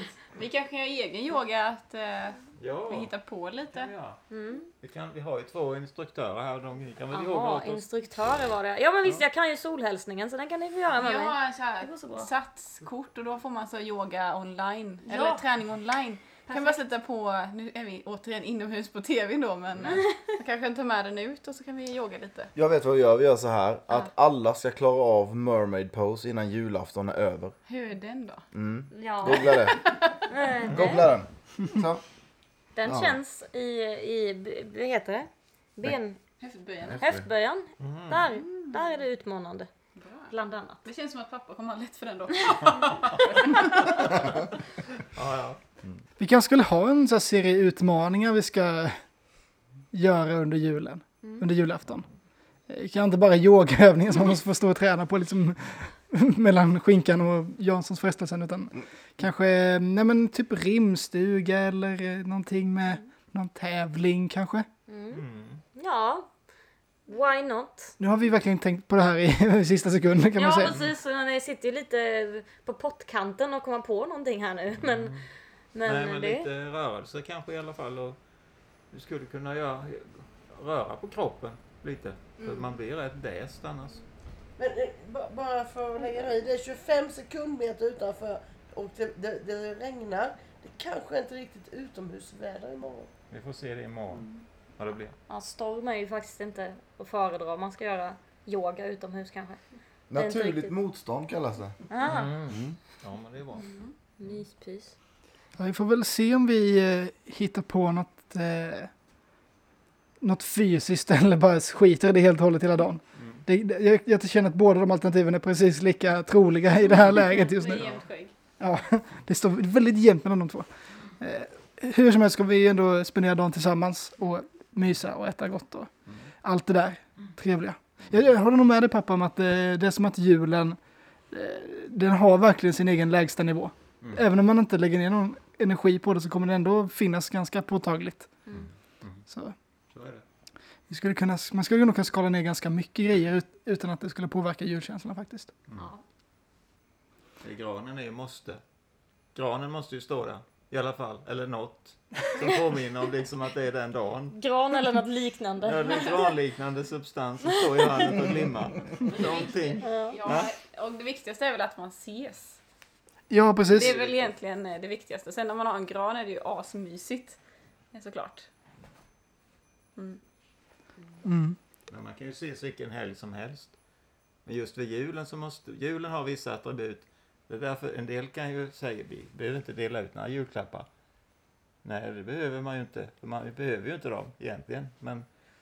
Vi kanske kan göra egen yoga, att eh, Ja, vi hittar på lite. ja. Mm. Vi, kan, vi har ju två instruktörer här. De kan väl yoga Jaha, åt oss. instruktörer var det. Ja men visst, jag kan ju solhälsningen så den kan ni få göra med Jag mig. har så satskort och då får man så yoga online, Ja. eller träning online. Kan bara sätta på, nu är vi återigen inomhus på tv då men jag kanske kan ta med den ut och så kan vi yoga lite. Jag vet vad vi gör. Vi gör så här. Att alla ska klara av mermaid pose innan julafton är över. Hur är den då? Mm. Ja, Googla det. Googla den. Så. den Ja. känns i, i, vad heter det? Ben, Höftböjarna. höftböjan. Mm. Där, där är det utmanande. Bra. Bland annat. Det känns som att pappa kommer ha lätt för den då. Ja, ja. Vi kanske skulle ha en sån här serie utmaningar vi ska göra under julen. Under julafton. Det kan inte bara yogaövningar som man måste få stå och träna på liksom mellan skinkan och Janssons frestelsen utan kanske nej men typ rimstuga eller eh, någonting med någon tävling kanske. Mm. Ja, why not? Nu har vi verkligen tänkt på det här i sista sekunden kan man Ja säga. precis, så ni sitter ju lite på pottkanten och kommer på någonting här nu. Men, men, Nej, men det... lite rörelse kanske i alla fall. Och du skulle kunna göra, röra på kroppen lite. För man blir rätt däst annars. Men eh, ba- bara för att lägga i, det är 25 sekundmeter utanför och det, det, det regnar. Det kanske inte är riktigt utomhusväder imorgon. Vi får se det imorgon. Vad det blir. Ja, storm är ju faktiskt inte att föredra om man ska göra yoga utomhus kanske. Naturligt motstånd kallas det. Ah, Mm. Ja, men det är bra. myspys. Vi får väl se om vi eh, hittar på något, eh, något fysiskt eller bara skiter i det helt och hållet hela dagen. Mm. Det, det, jag, jag känner att båda de alternativen är precis lika troliga i det här läget just Det nu. är jämnt skägg. Ja, det står väldigt jämnt mellan de två. Eh, hur som helst ska vi ändå spendera dagen tillsammans och mysa och äta gott och allt det där trevliga. Jag, jag håller nog med dig pappa om att eh, det är som att julen, eh, den har verkligen sin egen lägsta nivå. Mm. Även om man inte lägger ner någon energi på det så kommer det ändå finnas ganska påtagligt. Mm. Så Så är det. vi skulle kunna, man skulle nog kunna skala ner ganska mycket grejer ut, utan att det skulle påverka julkänslan faktiskt. Ja. Det är Granen är ju måste. Granen måste ju stå där. I alla fall. Eller något. Som påminner om liksom att det är den dagen. Gran eller något liknande. Ja, det granliknande substans som står i hörnet och glimmar. Någonting. Ja, och det viktigaste är väl att man ses. Ja, precis. Det är väl egentligen eh, det viktigaste. Sen när man har en gran är det ju asmysigt. Ja, Såklart. Mm. Men man kan ju ses vilken helg som helst. Men just vid julen så måste... Julen har vissa attribut. Det är därför en del kan ju säga vi behöver inte dela ut några julklappar. Nej, det behöver man ju inte. För man behöver ju inte dem egentligen. Men